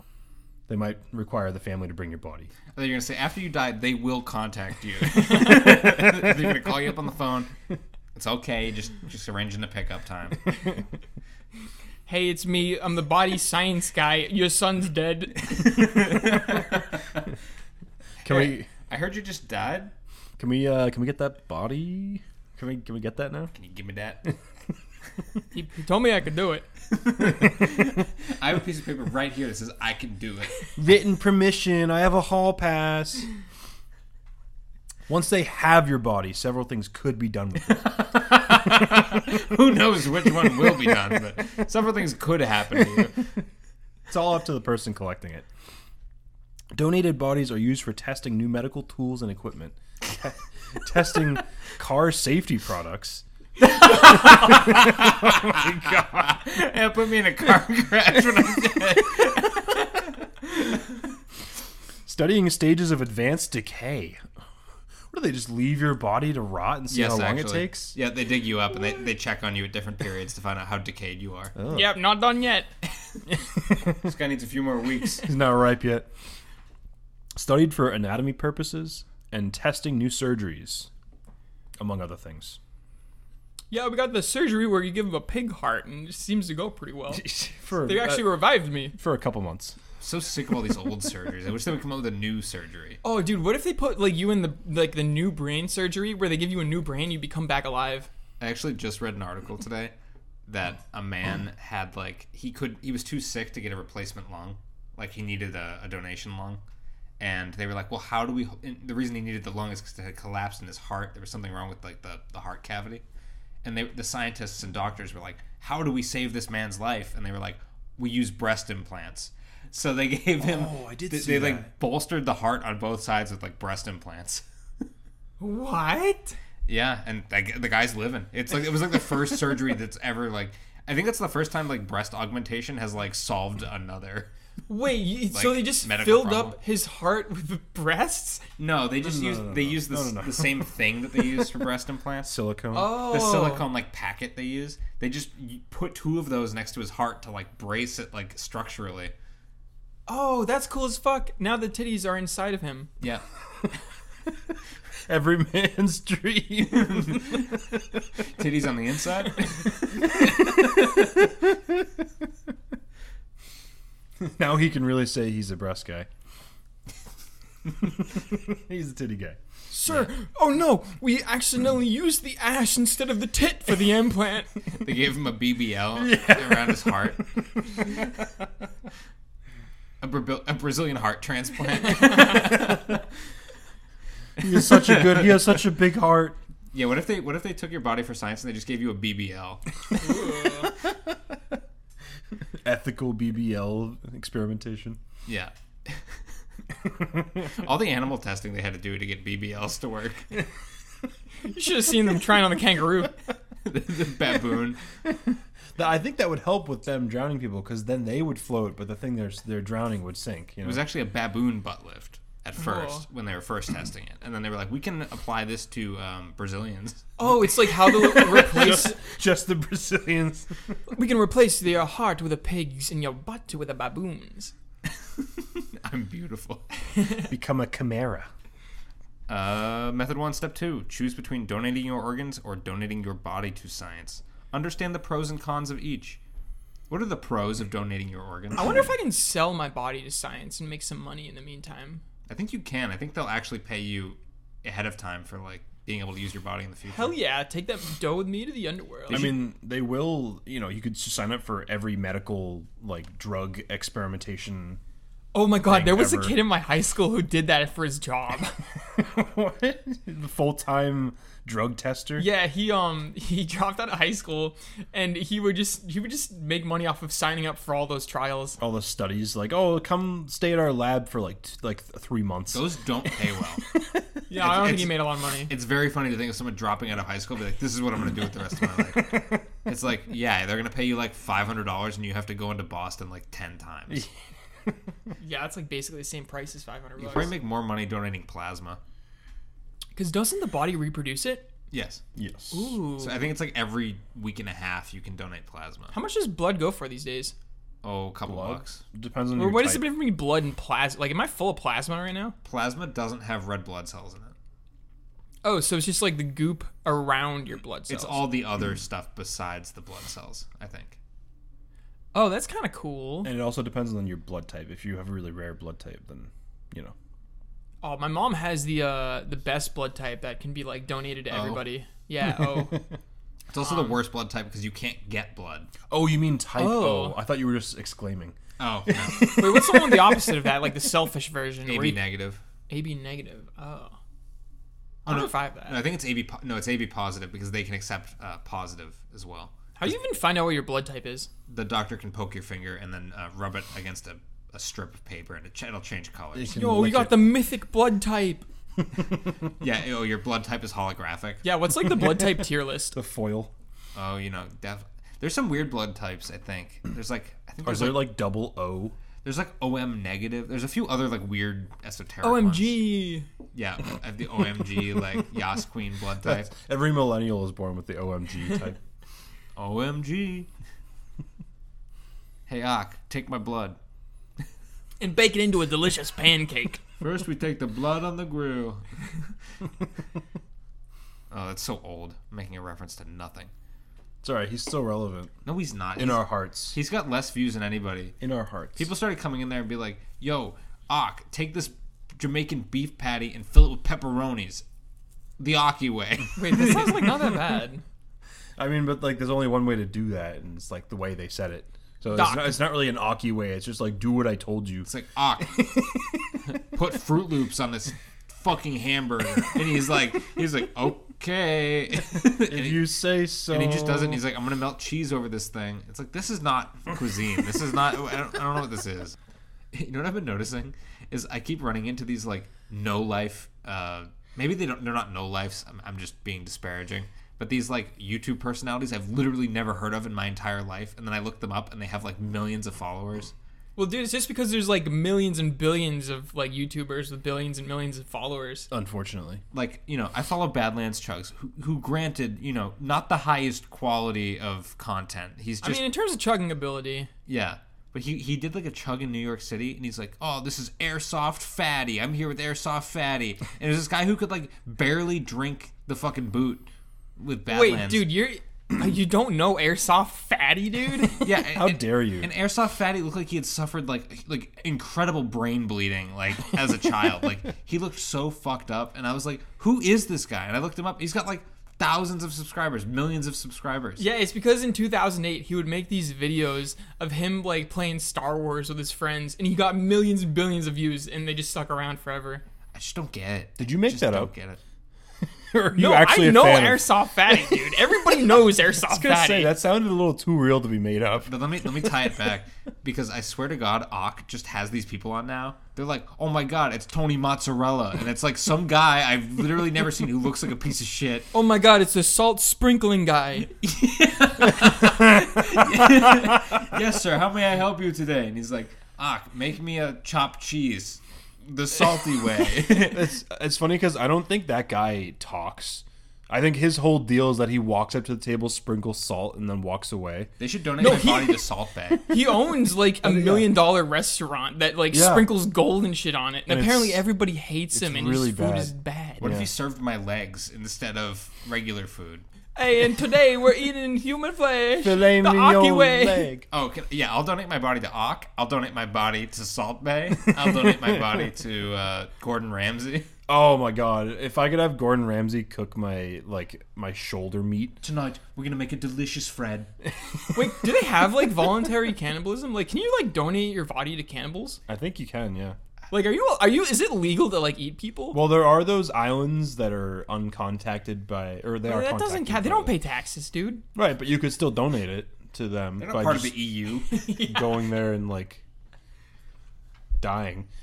they might require the family to bring your body. They're gonna say after you died, they will contact you. They're gonna call you up on the phone. It's okay, just just arranging the pickup time. Hey, it's me. I'm the body science guy. Your son's dead. Can we I heard you just died. can we uh, can we get that body? Can we can we get that now? Can you give me that? He, he told me I could do it. I have a piece of paper right here that says I can do it. Written permission. I have a hall pass. Once they have your body, several things could be done with it. Who knows which one will be done, but several things could happen to you. It's all up to the person collecting it. Donated bodies are used for testing new medical tools and equipment, testing car safety products. Yeah, put me in a car crash when I'm dead. studying stages of advanced decay. What do they just leave your body to rot and see how long it actually. takes? Yeah, they dig you up and they, they check on you at different periods to find out how decayed you are. Oh. Yep, not done yet. This guy needs a few more weeks. He's not ripe yet. Studied for anatomy purposes and testing new surgeries, among other things. Yeah, we got the surgery where you give him a pig heart, and it seems to go pretty well. For uh, They actually revived me. for a couple months. so sick of all these old surgeries. I wish they would come up with a new surgery. Oh, dude, what if they put like you in the like the new brain surgery where they give you a new brain, you become back alive? I actually just read an article today that a man had like he could he was too sick to get a replacement lung, like he needed a, a donation lung, and they were like, well, how do we? And the reason he needed the lung is because it had collapsed in his heart. There was something wrong with like the the heart cavity, and they the scientists and doctors were like, how do we save this man's life? And they were like, we use breast implants. So they gave him. Oh, I did They, see they like that. bolstered the heart on both sides with like breast implants. What? Yeah, and I g the guy's living. It's like it was like the first surgery that's ever like. I think that's the first time like breast augmentation has like solved another. Wait, you, so Like, they just medical filled problem. up his heart with breasts? No, they just use they use the, No, s- no, no. the same thing that they use for breast implants. Silicone. Oh, The silicone like packet they use. They just y- put two of those next to his heart to like brace it like structurally. Oh, that's cool as fuck. Now the titties are inside of him. Yeah. Every man's dream. Titties on the inside. now he can really say he's a breast guy. he's a titty guy. Sir, oh no, we accidentally used the ash instead of the tit for the implant. They gave him a BBL around his heart. A, Brabil- a Brazilian heart transplant. He has such a good. He has such a big heart. Yeah, what if they what if they took your body for science and they just gave you a BBL? Ethical BBL experimentation. Yeah. All the animal testing they had to do to get BBLs to work. You should have seen them trying on the kangaroo. the baboon. That- I think that would help with them drowning people because then they would float, but the thing they're they're drowning would sink. You know, It was actually a baboon butt lift at first when they were first testing it, and then they were like, "We can apply this to um, Brazilians." Oh, it's like how to replace. just the Brazilians. we can replace your heart with a pig's and your butt with a baboon's. I'm beautiful. Become a chimera. Uh, method one, step two: choose between donating your organs or donating your body to science. Understand the pros and cons of each. What are the pros of donating your organs? I wonder if I can sell my body to science and make some money in the meantime. I think you can. I think they'll actually pay you ahead of time for like being able to use your body in the future. Hell yeah, take that dough with me to the underworld. I mean, they will. You know, you could s- sign up for every medical like drug experimentation. oh my god, there was a ever. kid in my high school who did that for his job. what? Full time drug tester. Yeah, he um he dropped out of high school and he would just he would just make money off of signing up for all those trials. All the studies, like, oh, come stay at our lab for like t- like th- three months. Those don't pay well. Yeah, I don't think he it's- made a lot of money. it's very funny to think of someone dropping out of high school and be like, "This is what I'm going to do with the rest of my life." It's like, yeah, they're going to pay you like five hundred dollars, and you have to go into Boston like ten times. Yeah, that's like basically the same price as 500 You probably bucks. make more money donating plasma. Cuz doesn't the body reproduce it? Yes, yes. Ooh. so I think it's like every week and a half you can donate plasma. How much does blood go for these days? Oh, a couple bucks. Depends on Or your what type. is the difference between blood and plasma? Like, am I full of plasma right now? Plasma doesn't have red blood cells in it. Oh, so it's just like the goop around your blood cells. It's all the other stuff besides the blood cells, I think. Oh, that's kind of cool. And it also depends on your blood type. If you have a really rare blood type, then you know. Oh, my mom has the uh the best blood type that can be like donated Oh. to everybody. Yeah. Oh. It's also Um. the worst blood type because you can't get blood. Oh, you mean type O? Oh. I thought you were just exclaiming. Oh, no. Wait, what's the one the opposite of that? Like the selfish version. where AB you- negative. AB negative. Oh. I don't know if I have that. No, I think it's AB. Po- no, it's AB positive because they can accept uh, positive as well. How do you even find out what your blood type is? The doctor can poke your finger and then uh, rub it against a, a strip of paper and it ch- it'll change colors. can Yo, we lick got it. the mythic blood type. yeah. Oh, your blood type is holographic. Yeah, what's like the blood type tier list? the foil. Oh, you know, def- there's some weird blood types. I think there's like I think Or there's is there like, like double O? there's like OM negative. There's a few other like weird esoteric. ones. OMG. Yeah, I have the OMG like Yas Queen blood type. Every millennial is born with the OMG type. OMG. hey, Ock, take my blood. And bake it into a delicious pancake. First, we take the blood on the grill. oh, that's so old. Making a reference to nothing. it's alright. He's still relevant No, he's not. in he's, our hearts. he's got less views than anybody. In our hearts. People started coming in there and be like, "Yo, Ock, take this Jamaican beef patty and fill it with pepperonis, the Ocky way." Wait, this sounds like not that bad. I mean, but like, there's only one way to do that, and it's like the way they said it. So it's Doc. not, it's not really an Aki way. It's just like do what I told you. It's like, Ock, put Fruit Loops on this fucking hamburger. And he's like, he's like, okay. and, If he, you say so. and he just Oh. doesn't. He's like, I'm gonna melt cheese over this thing. It's like, this is not cuisine. This is not. I don't, I don't know what this is. You know what I've been noticing is I keep running into these like no life. Uh, maybe they don't. They're not no lifes. I'm, I'm just being disparaging. But these like YouTube personalities I've literally never heard of in my entire life, and then I look them up and they have like millions of followers. Well, dude, it's just because there's like millions and billions of like YouTubers with billions and millions of followers. Unfortunately, like you know i follow badlands chugs who, who granted you know not the highest quality of content he's I just mean, in terms of chugging ability, yeah but he, he did like a chug in new york city and he's like oh this is airsoft fatty i'm here with airsoft fatty and there's this guy who could like barely drink the fucking boot with badlands wait, dude, you're you don't know airsoft fatty, dude. yeah how dare you? an airsoft fatty looked like he had suffered like like incredible brain bleeding like as a child. like he looked so fucked up, and I was like, "Who is this guy?" And I looked him up. He's got like thousands of subscribers, millions of subscribers. yeah, it's because in 2008 he would make these videos of him like playing Star Wars with his friends, and he got millions and billions of views, and they just stuck around forever. I just don't get it. Did you make just that don't up? Get it? Are No, you actually I a know fan of- airsoft fatty, dude. Everybody knows airsoft I was gonna fatty. say that sounded a little too real to be made up. But let me let me tie it back because I swear to God, Ock just has these people on now. They're like, "Oh my God, it's Tony Mozzarella," and it's like some guy I've literally never seen who looks like a piece of shit. oh my god, it's the salt sprinkling guy. yes, sir. How may I help you today? And he's like, Ak, make me a chopped cheese, the salty way. It's it's funny because I don't think that guy talks. I think his whole deal is that he walks up to the table, sprinkles salt, and then walks away. they should donate my he- body to Salt Bay. He owns like a million dollar restaurant that like Oh, Yeah. sprinkles gold and shit on it. And, And apparently it's- everybody hates him and really his food bad. is bad. What if he served my legs instead of regular food? Hey, and today we're eating human flesh. the Aki way. Oh, can, yeah. I'll donate my body to Ak. I'll donate my body to Salt Bay. I'll donate my body to uh, Gordon Ramsay. Oh my god! If I could have Gordon Ramsay cook my like my shoulder meat, Tonight we're gonna make a delicious Fred. Wait, do they have like voluntary cannibalism? Like, can you like donate your body to cannibals? I think you can. Yeah. Like, are you are you? Is it legal to like eat people? Well, there are those islands that are uncontacted by, or they are. that doesn't contacted count. They by don't the- pay taxes, dude. Right, but you could still donate it to them They're not by part just of the E EU. going there and like dying.